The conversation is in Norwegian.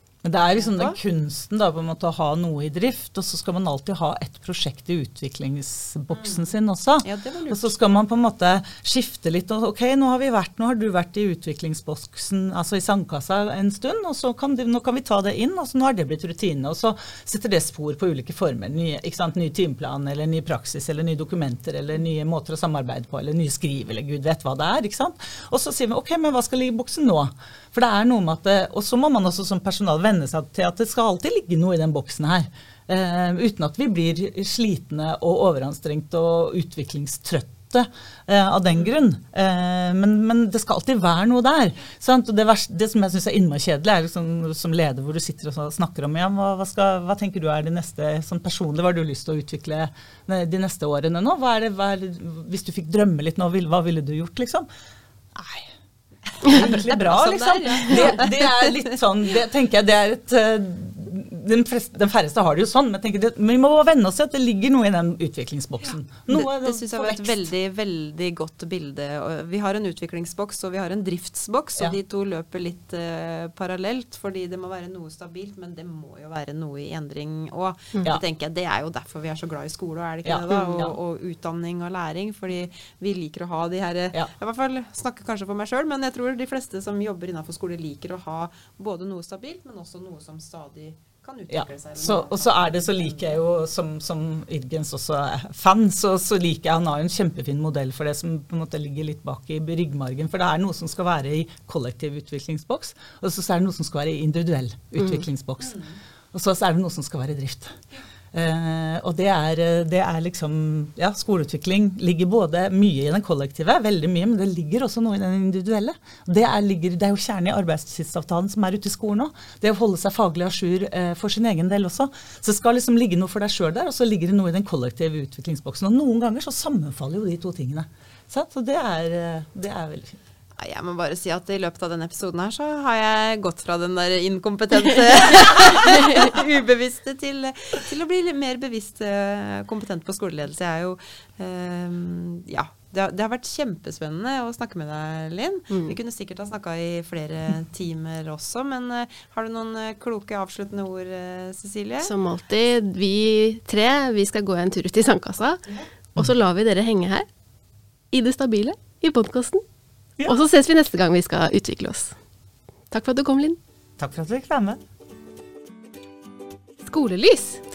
Men det er liksom den kunsten da, på en måte å ha noe i drift, og så skal man alltid ha et prosjekt i utviklingsboksen mm. sin også. Ja, og så skal man på en måte skifte litt. og ok, nå har vi vært, nå har du vært i utviklingsboksen, altså i sandkassa en stund, og så kan, det, nå kan vi ta det inn, og så nå har det blitt rutine. Og så setter det spor på ulike former. Nye, ny timeplan, eller ny praksis, eller nye dokumenter, eller nye måter å samarbeide på, eller nye skriv, eller gud vet hva det er. ikke sant? Og så sier vi ok, men hva skal ligge i boksen nå? For det er noe med at Og så må man også som personal venne seg til at det skal alltid ligge noe i den boksen her. Uh, uten at vi blir slitne og overanstrengt og utviklingstrøtte uh, av den grunn. Uh, men, men, det skal alltid være noe der. Det, verste, det som jeg syns er innmari kjedelig, er liksom, som leder hvor du sitter og snakker om ja, hva, skal, hva, tenker du er det neste sånn personlig, hva har du lyst til å utvikle de neste årene nå? Hva er det, hva er hvis du fikk drømme litt nå, hva ville du gjort, liksom? Nei egentlig bra, liksom. Det, det, er litt sånn Det tenker jeg det er et eh, den, fleste, den, færreste har det jo sånn, men tenker det, vi må venne oss til at det ligger noe i den utviklingsboksen. Ja. det det syns jeg var et veldig veldig godt bilde. Vi har en utviklingsboks og vi har en driftsboks, og ja. de to løper litt uh, parallelt. Fordi det må være noe stabilt, men det må jo være noe i endring òg. Mm. Det tenker jeg, det er jo derfor vi er så glad i skole, er det ikke ja. det? da? Og, og, utdanning og læring. Fordi vi liker å ha de her Jeg i hvert fall snakker kanskje for meg sjøl, men jeg tror de fleste som jobber innenfor skole, liker å ha både noe stabilt, men også noe som stadig kan utvikle seg. Så, og så er det så liker jeg jo, som, som Irgens også er fan, så, så, liker jeg han har jo en kjempefin modell for det som på en måte ligger litt bak i ryggmargen. For det er noe som skal være i kollektiv utviklingsboks, og så er det noe som skal være i individuell mm. utviklingsboks. Mm. Og så er det noe som skal være i drift. Uh, og det er, eh, det er, liksom Ja, skoleutvikling ligger både mye i den kollektive, veldig mye, men det ligger også noe i den individuelle. Det er, ligger, det er jo kjernen i arbeidstidsavtalen som er ute i skolen nå. Det å holde seg faglig à jour uh, for sin egen del også. Så det skal liksom ligge noe for deg sjøl der, og så ligger det noe i den kollektive utviklingsboksen. Og noen ganger så sammenfaller jo de to tingene. Så det er, det er veldig fint. Jeg må bare si at i løpet av denne episoden her så har jeg gått fra den der inkompetente, ubevisste, til, til, å bli mer bevisst eh, kompetent på skoleledelse. Jeg er jo um, Ja. Det har, det har, vært kjempespennende å snakke med deg, Linn. Mm. Vi kunne sikkert ha snakka i flere timer også, men uh, har du noen kloke avsluttende ord, uh, Cecilie? Som alltid, vi tre vi skal gå en tur ut i sandkassa, og så lar vi dere henge her. I det stabile, i podkasten. Ja. Og så ses vi neste gang vi skal utvikle oss. Takk for at du kom, Linn. Takk for at du fikk være med. Skolelys.